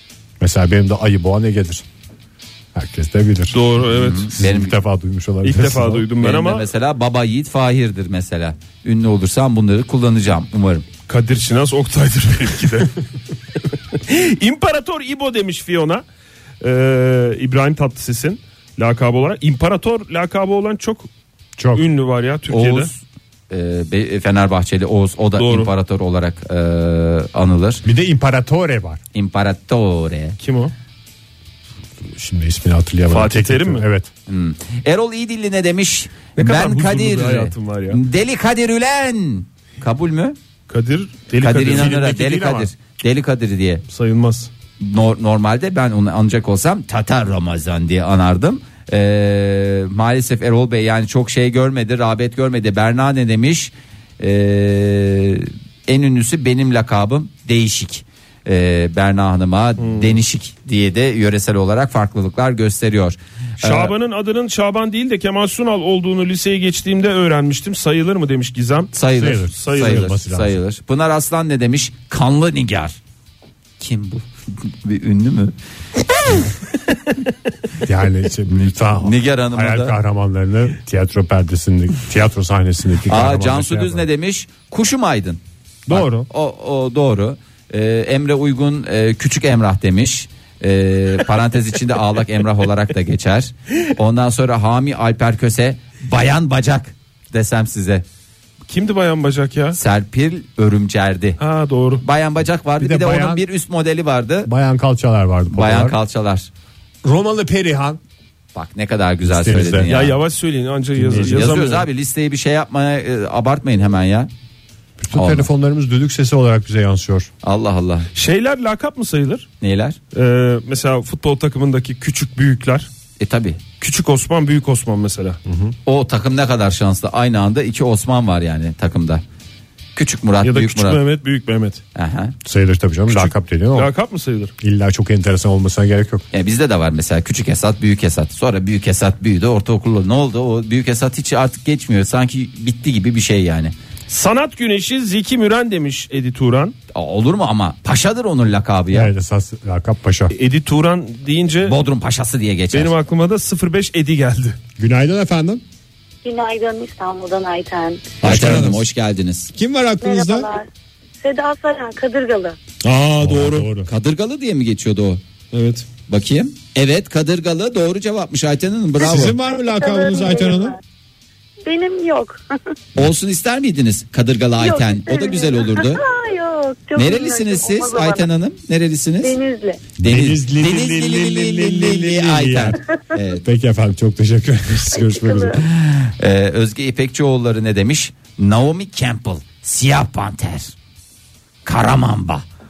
Mesela benim de ayı boğa ne gelir? Herkes de bilir. Doğru evet. Benim Benim- ilk defa duymuş İlk olabilirsiniz. defa duydum ben Benim de ama mesela Baba Yiğit Fahir'dir mesela. Ünlü olursam bunları kullanacağım umarım. Kadir Çinas Oktay'dır belki de. İmparator İbo demiş Fiona. Ee, İbrahim Tatlıses'in lakabı olarak. İmparator lakabı olan çok Çok. ünlü var ya Türkiye'de. Oğuz e, Be- Fenerbahçeli Oğuz o da Doğru. imparator olarak e, anılır. Bir de İmparatore var. İmparatore. Kim o? Şimdi ismini hatırlayamadım. Fatih Teknik Terim mi? Evet. Hmm. Erol İyidilli ne demiş? Ne kadar ben huzurlu Kadir. bir hayatım var ya. Deli Kadir Ülen. Kabul mü? Kadir Deli Kadir, Kadir. inanır. Filmdeki Deli değil ama Kadir. Deli Kadir diye. Sayılmaz. Nor- normalde ben onu ancak olsam Tatar Ramazan diye anardım. Ee, maalesef Erol Bey yani çok şey görmedi, rağbet görmedi. Berna ne demiş? Ee, en ünlüsü benim lakabım değişik. e, Berna Hanım'a Hmm. denişik diye de yöresel olarak farklılıklar gösteriyor. Ee, Şaban'ın adının Şaban değil de Kemal Sunal olduğunu liseye geçtiğimde öğrenmiştim. Sayılır mı demiş Gizem. Sayılır. Sayılır, sayılır Sayılır. olması lazım. sayılır. Pınar Aslan ne demiş? Kanlı Nigar. Kim bu? bir ünlü mü? Yani işte Nilüfer- Nigar Hanım'ı hayal da- kahramanlarını tiyatro perdesindeki, tiyatro sahnesindeki Aa, kahramanlar Cansu şey Düz ne yapar. demiş? Kuşum Aydın. Doğru. O, o doğru. Ee, Emre Uygun e, küçük Emrah demiş. Ee, parantez içinde ağlak Emrah olarak da geçer. Ondan sonra Hami Alper Köse bayan bacak desem size. Kimdi Bayan Bacak ya? Serpil Örümcerdi. Ha doğru. Bayan bacak vardı bir de, de bayan- onun bir üst modeli vardı. Bayan kalçalar vardı. popüler. Bayan kalçalar. Romalı Perihan. Bak ne kadar güzel İsteriz söyledin de. ya. Ya yavaş söyleyin ancak yaz, Yazıyoruz yazamıyorum. abi listeyi bir şey yapmaya e, abartmayın hemen ya. Bütün Allah. telefonlarımız düdük sesi olarak bize yansıyor. Allah Allah. Şeyler lakap mı sayılır? Neyler? Ee, mesela futbol takımındaki küçük büyükler. E tabi. Küçük Osman, Büyük Osman mesela. O takım ne kadar şanslı. Aynı anda iki Osman var yani takımda. Küçük Murat, Ya da Büyük Küçük Murat. Mehmet, Büyük Mehmet. Aha. Sayılır tabii canım. Lakap deniyor ama Lakap mı sayılır? illa çok enteresan olmasına gerek yok. E bizde de var mesela küçük Esat, büyük Esat. Sonra büyük Esat büyüdü, ortaokulda ne oldu? O büyük Esat hiç artık geçmiyor. Sanki bitti gibi bir şey yani. Sanat güneşi Zeki Müren demiş Edi Turan. Aa, olur mu ama? Paşadır onun lakabı ya. Yani esas lakap paşa. Edi Turan deyince Bodrum Paşası diye geçer. benim aklıma da 05 Edi geldi. Günaydın efendim. Günaydın İstanbul'dan Ayten. Ayten Hoş Hanım geldiniz. hoş geldiniz. Kim var aklınızda? Merhabalar. Seda Saran Kadırgalı. Aa doğru. doğru. Kadırgalı diye mi geçiyordu o? Evet. Bakayım. Evet Kadırgalı doğru cevapmış Ayten Hanım bravo. Sizin var mı lakabınız Kadırgalı Ayten benim Hanım? var. Benim yok. E, Olsun ister miydiniz Kadırgalı Ayten? Yok, o da güzel istemiyorum. olurdu. Aa, yok. Çok Nerelisiniz bilmiyorum. siz Olmaz o bana. Ayten Hanım? Nerelisiniz? Denizli. Denizli- Denizli- Denizli- Denizli- Denizli- Ayten. Evet. Peki efendim çok teşekkür ederiz. Görüşmek üzere. Ee, Özge İpekçioğulları ne demiş? Naomi Campbell, Siyah Panter, Karamamba.